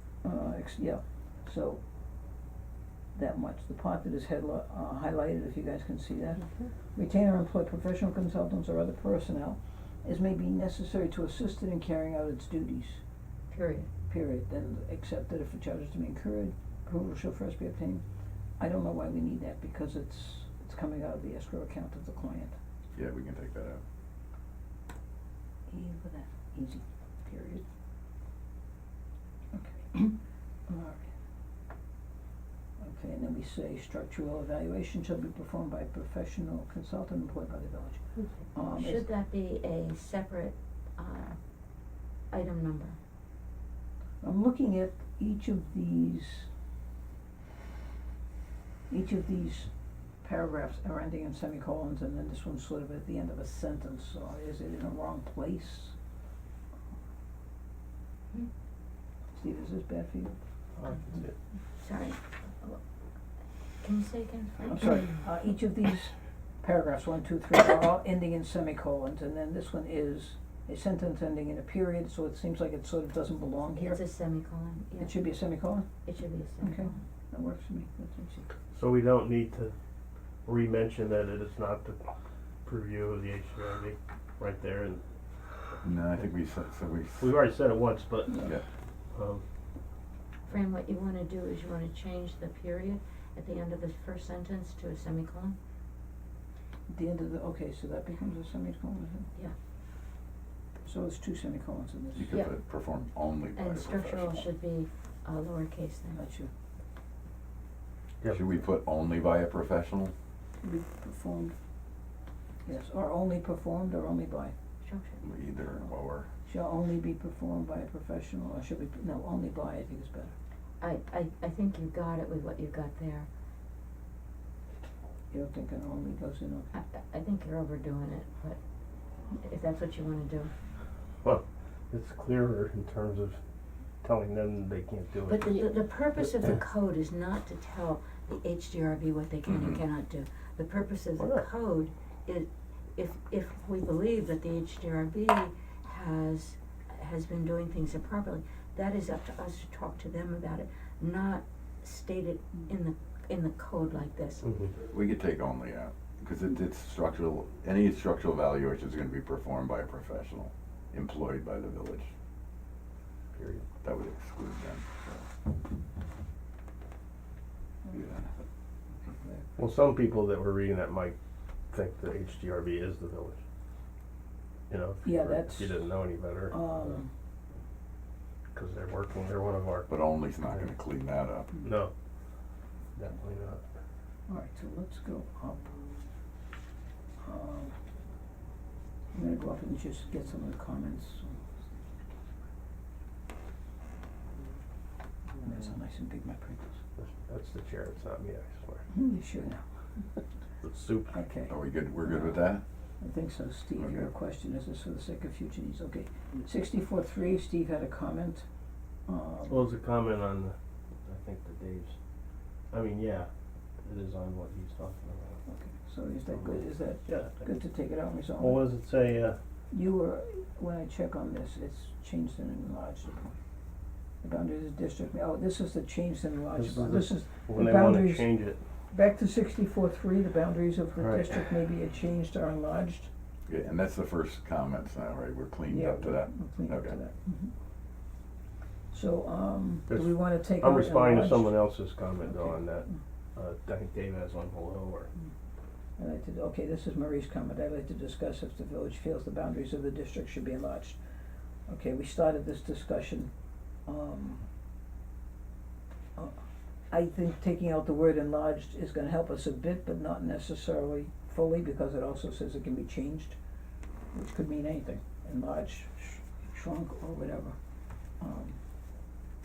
uh, ex- yeah, so that much, the part that is headli- uh, highlighted, if you guys can see that. Mm-hmm. Retain or employ professional consultants or other personnel as may be necessary to assist it in carrying out its duties, Period. period, then except that if a charge is to be incurred, approval shall first be obtained. I don't know why we need that, because it's, it's coming out of the escrow account of the client, Yeah, we can take that out. easy, period. Okay, alright. Okay, and then we say structural evaluation shall be performed by a professional consultant employed by the village. Um, is- Should that be a separate, uh, item number? I'm looking at each of these, each of these paragraphs are ending in semicolons, and then this one's sort of at the end of a sentence, so is it in the wrong place? Hmm. Steve, is this bad for you? Sorry. Can you say again? I'm sorry, uh, each of these paragraphs, one, two, three, are all ending in semicolons, and then this one is a sentence ending in a period, so it seems like it sort of doesn't belong Uh, here. It's a semicolon, yeah. It should be a semicolon, It should be a semicolon. that works for me, that's easy. So we don't need to re-mention that it is not the purview of the HCRB, right there, and No, I think we said, so we. we've already said it once, but, Yeah, um, Fran, what you wanna do is you wanna change the period at the end of the first sentence to a semicolon? At The end of the, okay, so that becomes a semicolon, is it? Yeah. So it's two semicolons in you this, Yeah. could put performed only by a And professional. structural should be, uh, lowercase then. that should yeah, Should we put only by a professional? be performed, yes, or only performed or only by, Structure. Either or. shall only be performed by a professional, or should be, no, only by, I think is better. I, I, I think you got it with what you got there. You don't think an only goes in, okay? I, I- I think you're overdoing it, but if that's what you wanna do. well, it's clearer in terms of telling them they can't do But it. the, the, the purpose of the code is not to tell the HDRB what they can and Mhm. cannot do. The purpose of Mm-hmm. Why the not? code is, if, if we believe that the HDRB has, has been doing things improperly, that is up to us to talk to them about it, not state it in the, in the code like this. Mhm. We could take only out, because it, it's structural, any structural evaluation is gonna be performed by a professional employed by the village. Period. That would exclude them, so. Yeah. Well, some people that were reading that might think the HDRB is the village. You know, if you Yeah, were- that's- if you didn't know any better, Um, because they're working, they're one of our, But only's not gonna clean that up. Hmm. no, definitely not. alright, so let's go up. Um, I'm gonna go up and just get some of the comments. That's how nice and big my print is. Hmm, That's- That's the chair, it's not me, I swear. You sure now? The soup. Okay, Are we good, we're good with that? I think so, Steve, your Okay. question is this for the sake of future needs, okay. Sixty-four three, Steve had a comment, um, Well, it's a comment on, the- I think, the Dave's, I mean, yeah, it is on what he's talking about. so is that good, is that Yeah. good to take it out and resolve? Well, what does it say, uh, You were, when I check on this, it's changed and enlarged upon. The boundaries of the district, oh, this is the changed and enlarged This upon, is this the- is, The when they wanna boundaries- change it? back to sixty-four three, the boundaries of the Right. district may be changed or enlarged. Yeah, and that's the first comments now, right, we're cleaned Yeah, up to that. we'll clean up to Okay. that, mhm. So, um, do There's- we wanna take out I'm responding to enlarged? someone else's comment though Okay. on that, uh, I think Dave has on below or, I'd like to, okay, this is Marie's comment, I'd like to discuss if the village feels the boundaries of the district should be enlarged. Okay, we started this discussion, um, uh, I think taking out the word enlarged is gonna help us a bit, but not necessarily fully, because it also says it can be changed, which could mean anything, enlarged, sh- shrunk, or whatever. Um,